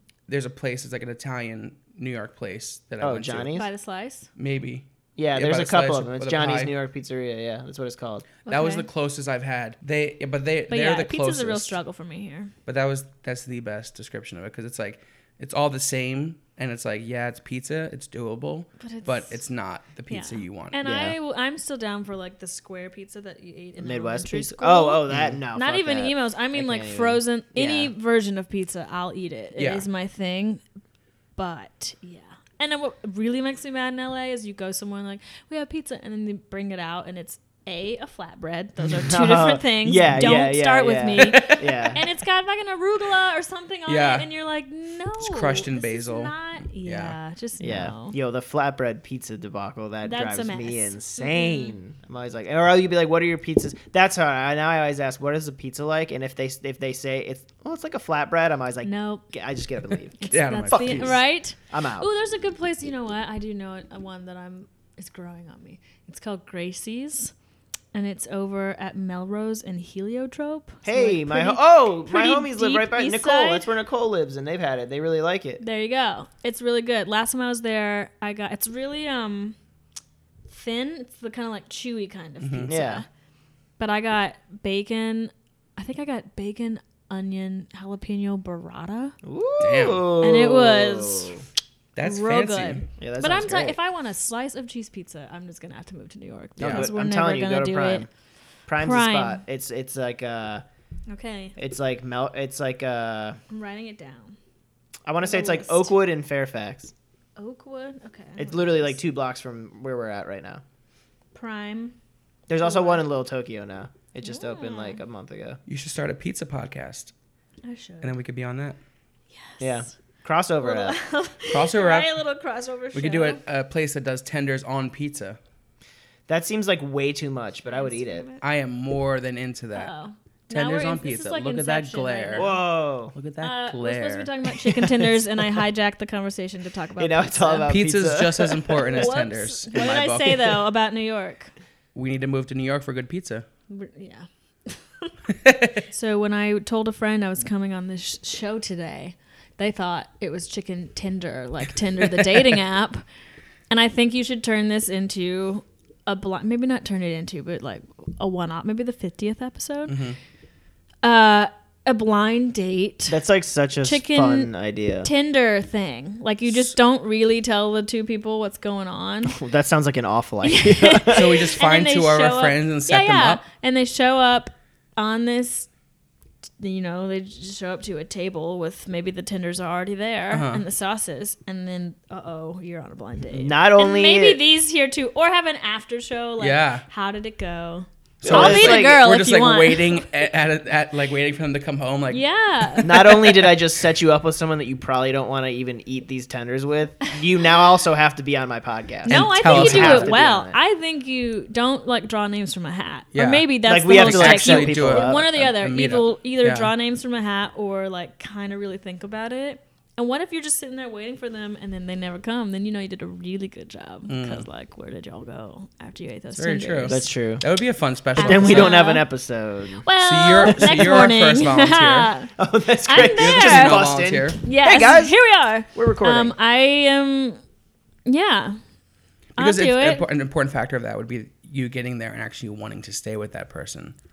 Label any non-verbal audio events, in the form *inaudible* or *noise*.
there's a place, it's like an Italian New York place that I Oh, went to. Johnny's? By the slice. Maybe. Yeah, Yeah, there's by a the couple slice of them. with It's a Johnny's pie. New York Pizzeria. Yeah, that's what it's called. That was the Okay. closest I've had. They, but they, But they're yeah, the pizza's closest. a real struggle for me here. But that was that's the best description of it because it's like it's all the same and it's like yeah it's pizza it's doable But but it's- it's, not the pizza Yeah. you want And Yeah. I, w- I'm still down for like the square pizza that you ate in Midwest elementary pizza. school. Oh, oh, that no. Not fuck even that. *laughs* emos. I mean, like can't even- frozen. Any Yeah. version of pizza, I'll eat it. It is Yeah. my thing. But yeah. And then what really makes me mad in LA is you go somewhere and like we have pizza, and then they bring it out, and it's a a flatbread. Those are *laughs* two different things. Yeah, Don't yeah, yeah, start with *laughs* yeah. me. *laughs* Yeah. and it's got fucking arugula or something on Yeah. it, and you're like, no, it's crushed in basil. Not, yeah, Yeah. just Yeah. no. Yo, the flatbread pizza debacle that That's a drives me mess. insane. I'm always like, or you'd be like, "What are your pizzas?" That's how I now I always ask, "What is the pizza like?" And if they if they say it's well, it's like a flatbread, I'm always like, Nope. "Get- I just get up and leave. It's- out of that's my the- face. right. I'm out. Oh, there's a good place. You know what? I do know it- uh, one that I'm. It's growing on me. It's called Gracie's, and it's over at Melrose and Heliotrope. So, hey, like, my ho- pretty- oh my pretty homies live deep right by east Nicole. side. That's where Nicole lives, and they've had it. They really like it. There you go. It's really good. Last time I was there, I got it's really um thin. It's the kind of like chewy kind of pizza. Mm-hmm. Yeah. But I got bacon. I think I got bacon, onion, jalapeno burrata. Ooh. Damn. And it was that's real fancy good. Yeah, that but I'm sounds telling great. if I want a slice of cheese pizza, I'm just gonna have to move to New York Yeah. because But we're I'm never telling you, gonna go to do Prime. Prime's Prime. the spot. It's it's like uh it. Okay, it's like melt. It's like uh I'm writing it down. I want to say The it's like list. Oakwood and Fairfax. Oh, Oakwood. Okay. I'm It's writing literally this. like two blocks from where we're at right now. Prime. There's also one in Little Tokyo now. It just opened Yeah. like a month ago. you should start a pizza podcast I should. and then we could be on that Yeah. Crossover *laughs* Little- app. *laughs* Crossover app. Right, little crossover. we could do a, a place that does tenders on pizza That seems like way too much, but I would eat it. i am more than into that Oh. tenders on pizza look at that glare Whoa. look at Uh, that we're glare supposed to be talking about chicken tenders, *laughs* and I hijacked the conversation to talk about. You know, pizza. it's all about pizza's pizza. just as important as *laughs* Whoops. tenders in What did my I book. *laughs* say though about New York? we need to move to new york for good pizza We're- Yeah. so when I told a friend I was coming on this sh- show today, they thought it was chicken Tinder, like Tinder, the dating app. And I think you should turn this into a bl- maybe not turn it into, but like a one-off, maybe the fiftieth episode. Uh, a blind date. That's like such a s- Chicken fun idea. Tinder thing. Like you just don't really tell the two people what's going on. Well, that sounds like an *laughs* awful idea. so we just And find then two they of show our up- friends and set yeah, them yeah. up And they show up on this, you know, they just show up to a table with maybe the tenders are already there Uh-huh. and the sauces, and then uh oh, you're on a blind date. Not And only maybe it- these here too, or have an after show. Like, Yeah. how did it go? So I'll it's be the like, girl We're if just you like want. waiting at, at, at like waiting for them to come home. Like Yeah. Not only did I just set you up with someone that you probably don't want to even eat these tenders with, you now also have to be on my podcast. No, I tell think us you how. do Have to it be well. on it. I think you don't like draw names from a hat. Or Yeah. maybe that's Like, the we have whole to, like, trick. actually You- do a- one or the a- other. a meetup. Either, either Yeah. draw names from a hat or like kind of really think about it. And what if you're just sitting there waiting for them and then they never come? Then you know you did a really good job because like where did y'all go after you ate those? Mm. Very true. tenders? That's true. that would be a fun special. Then we episode. don't have an episode. *laughs* Well, So you're- so next you're our morning. first *laughs* volunteer. Oh, that's I'm great. there. Just You're a bust in. volunteer. yes, Hey, guys. here we are. We're recording. Um, I am. Yeah, because I'll it's- do an it. impor- an important factor of that would be you getting there and actually wanting to stay with that person.